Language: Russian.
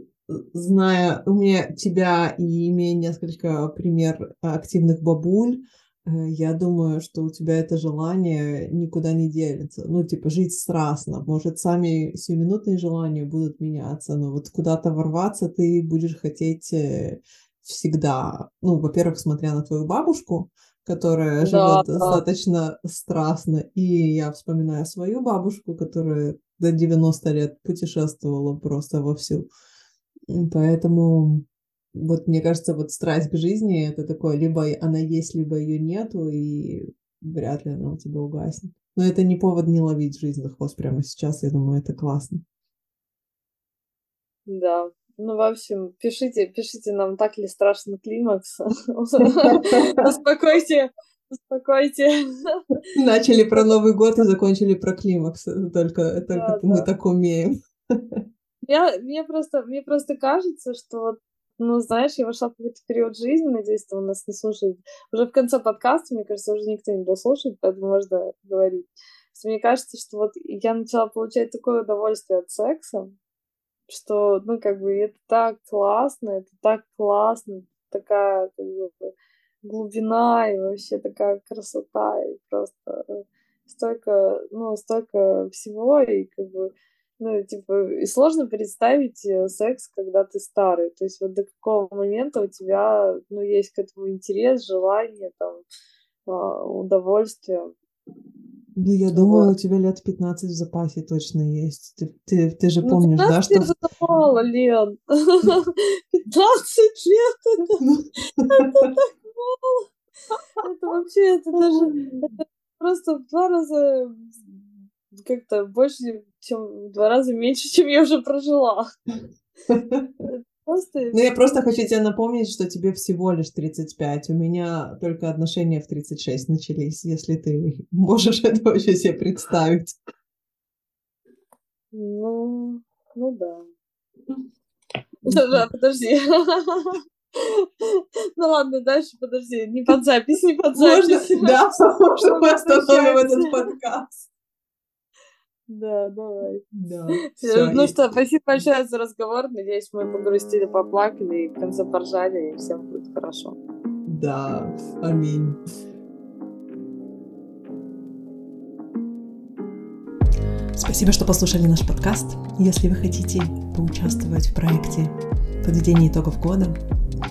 зная, у меня тебя и имея несколько пример активных бабуль, Э, я думаю, что у тебя это желание никуда не делится. Ну, типа, жить страстно. Может, сами сиюминутные желания будут меняться, но вот куда-то ворваться ты будешь хотеть э, всегда. Ну, во-первых, смотря на твою бабушку, которая да, живет да. достаточно страстно. И я вспоминаю свою бабушку, которая до 90 лет путешествовала просто вовсю. Поэтому вот мне кажется, вот страсть к жизни это такое, либо она есть, либо ее нету, и вряд ли она у тебя угаснет. Но это не повод не ловить жизнь за хвост прямо сейчас, я думаю, это классно. Да, ну, в общем, пишите, пишите нам, так ли страшно климакс. Успокойте, успокойте. Начали про Новый год и закончили про климакс. Только, только мы так умеем. Я, мне, просто, мне просто кажется, что вот ну, знаешь, я вошла в какой-то период жизни, надеюсь, что он нас не слушает. Уже в конце подкаста, мне кажется, уже никто не дослушает, поэтому можно говорить. Мне кажется, что вот я начала получать такое удовольствие от секса, что, ну, как бы, это так классно, это так классно, такая, как бы, глубина и вообще такая красота, и просто столько, ну, столько всего, и как бы ну, типа, и сложно представить э, секс, когда ты старый. То есть вот до какого момента у тебя, ну, есть к этому интерес, желание, там, а, удовольствие. Ну, я вот. думаю, у тебя лет 15 в запасе точно есть. Ты, ты, ты же ну, помнишь, да, что... это мало, Лен. 15 лет это, ну. это так мало. Это вообще, это даже это просто в два раза как-то больше, чем в два раза меньше, чем я уже прожила. Просто... Ну, я просто хочу тебе напомнить, что тебе всего лишь 35. У меня только отношения в 36 начались, если ты можешь это вообще себе представить. Ну, ну да. Да, подожди. Ну ладно, дальше подожди. Не под запись, не под запись. Можно, да, можно мы остановим этот подкаст. Да, давай. Да. Всё, ну и... что, спасибо большое за разговор. Надеюсь, мы погрустили, поплакали и в конце поржали, и всем будет хорошо. Да, аминь. Спасибо, что послушали наш подкаст. Если вы хотите поучаствовать в проекте подведения итогов года,